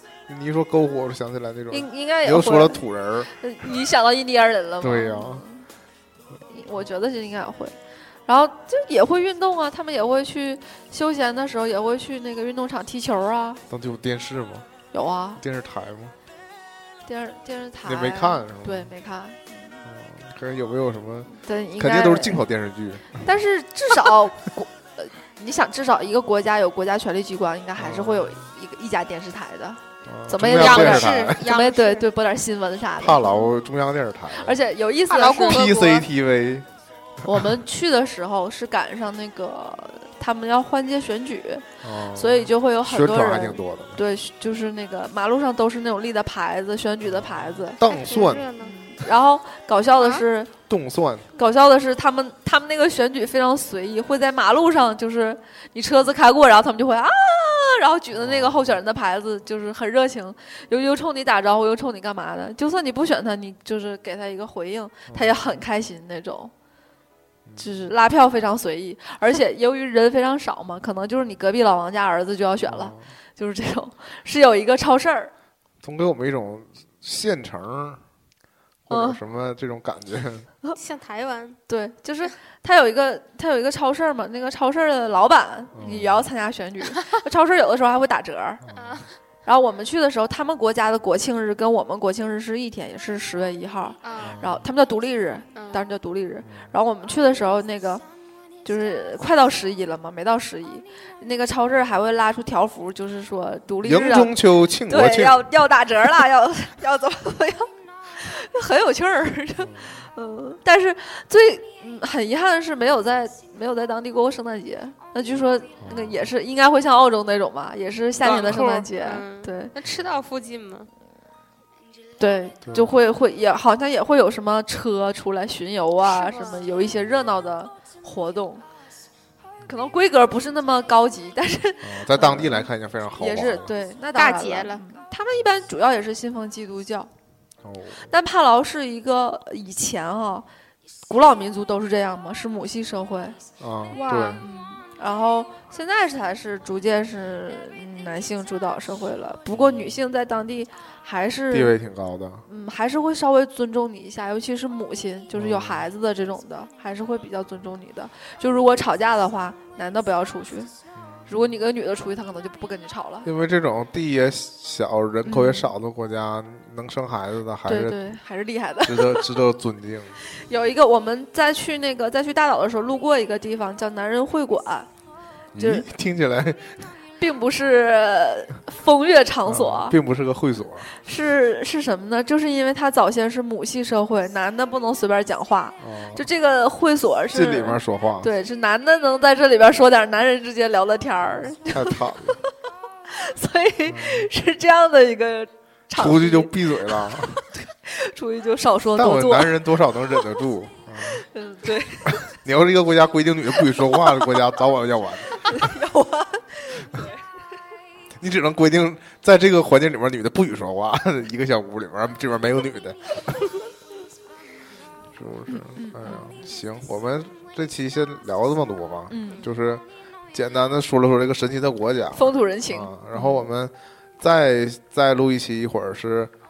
你一说篝火，我就想起来那种，你应应该也又会。说了土人儿，呃你想到印第安人了吗？嗯对呀我觉得是应该也会。然后就也会运动啊，他们也会去休闲的时候也会去那个运动场踢球啊，当地有电视吗？有啊，电视台吗？电视电视台啊你没看是吗？对，没看，嗯，可是有没有什么？但应该肯定都是进口电视剧，但是至少国，呃你想至少一个国家有国家权力机关，应该还是会有一个一家电视台的，啊怎么中也央央电视视台、视，怎央么也视 对对，播点新闻啥帕的。劳中央电视台，而且有意思帕劳的共和是，国 PCTV 我们去的时候是赶上那个他们要换届选举，啊，所以就会有很宣多传还挺人。多的呢。对，就是那个马路上都是那种立的牌子，选举的牌子。动挺算热闹，然后搞笑的啊是，动算，搞笑的是，他们他们那个选举非常随意，会在马路上，就是你车子开过，然后他们就会啊，然后举着那个候选人的牌子，就是很热情，又又冲你打招呼，又冲你干嘛的。就算你不选他，你就是给他一个回应，他也嗯很开心那种。就是拉票非常随意，而且由于人非常少嘛，可能就是你隔壁老王家儿子就要选了，啊，就是这种。是有一个超市儿，总给我们一种县城儿或者嗯什么这种感觉。像台湾，对，就是他有一个他有一个超市儿嘛，那个超市儿的老板嗯也要参加选举，超市儿有的时候还会打折儿，啊然后我们去的时候，他们国家的国庆日跟我们国庆日是一天，也是十月一号。啊，然后他们叫独立日，嗯当时叫独立日。然后我们去的时候，那个就是快到十一了嘛，没到十一，那个超市还会拉出条幅，就是说独立迎日啊，中秋， 庆国对，庆，要要打折了，要要 怎么怎么样，很有趣儿。嗯，但是最、嗯、很遗憾的是，没有在没有在当地过过圣诞节。那据说那个也是应该会像澳洲那种吧，也是夏天的圣诞节。嗯对那赤道附近吗？对，对就会会也好像也会有什么车出来巡游啊，是什吗么有一些热闹的活动，可能规格不是那么高级，但是嗯在当地来看已经非常豪华也了。是对那大当然节了了。嗯他们一般主要也是信奉基督教，哦，但帕劳是一个以前啊，古老民族都是这样嘛，是母系社会，啊，哇对，然后现在才是逐渐是嗯男性主导社会了。不过女性在当地还地是位挺高的。嗯还是会稍微尊重你一下，尤其是母亲，就是有嗯孩子的这种的，还是会比较尊重你的。就如果吵架的话，男的不要出去。嗯如果你跟女的出去，他可能就不跟你吵了。因为这种地也小、人口也嗯少的国家，能生孩子的还对是对，还是厉害的。 值得值得尊敬。有一个，我们在去那个在去大岛的时候，路过一个地方叫男人会馆，就咦，听起来并不是呃风月场所，啊并不是个会所，是是什么呢？就是因为它早先是母系社会，男的不能随便讲话，啊就这个会所是进里面说话，对，是男的能在这里边说点男人之间聊的天儿，太惨了，所以是这样的一个场地。出嗯去就闭嘴了。出去就少说但多我做，男人多少能忍得 住。啊嗯，对，你要是一个国家规定女的不许说话的国家，早晚 要完。要啊，你只能规定在这个环境里面，女的不许说话，一个小屋里面，这边没有女的，是不是？嗯哎呀，行，我们这期先聊这么多吧，嗯，就是简单的说了说这个神奇的国家风土人情，啊，然后我们再再录一期，一会儿是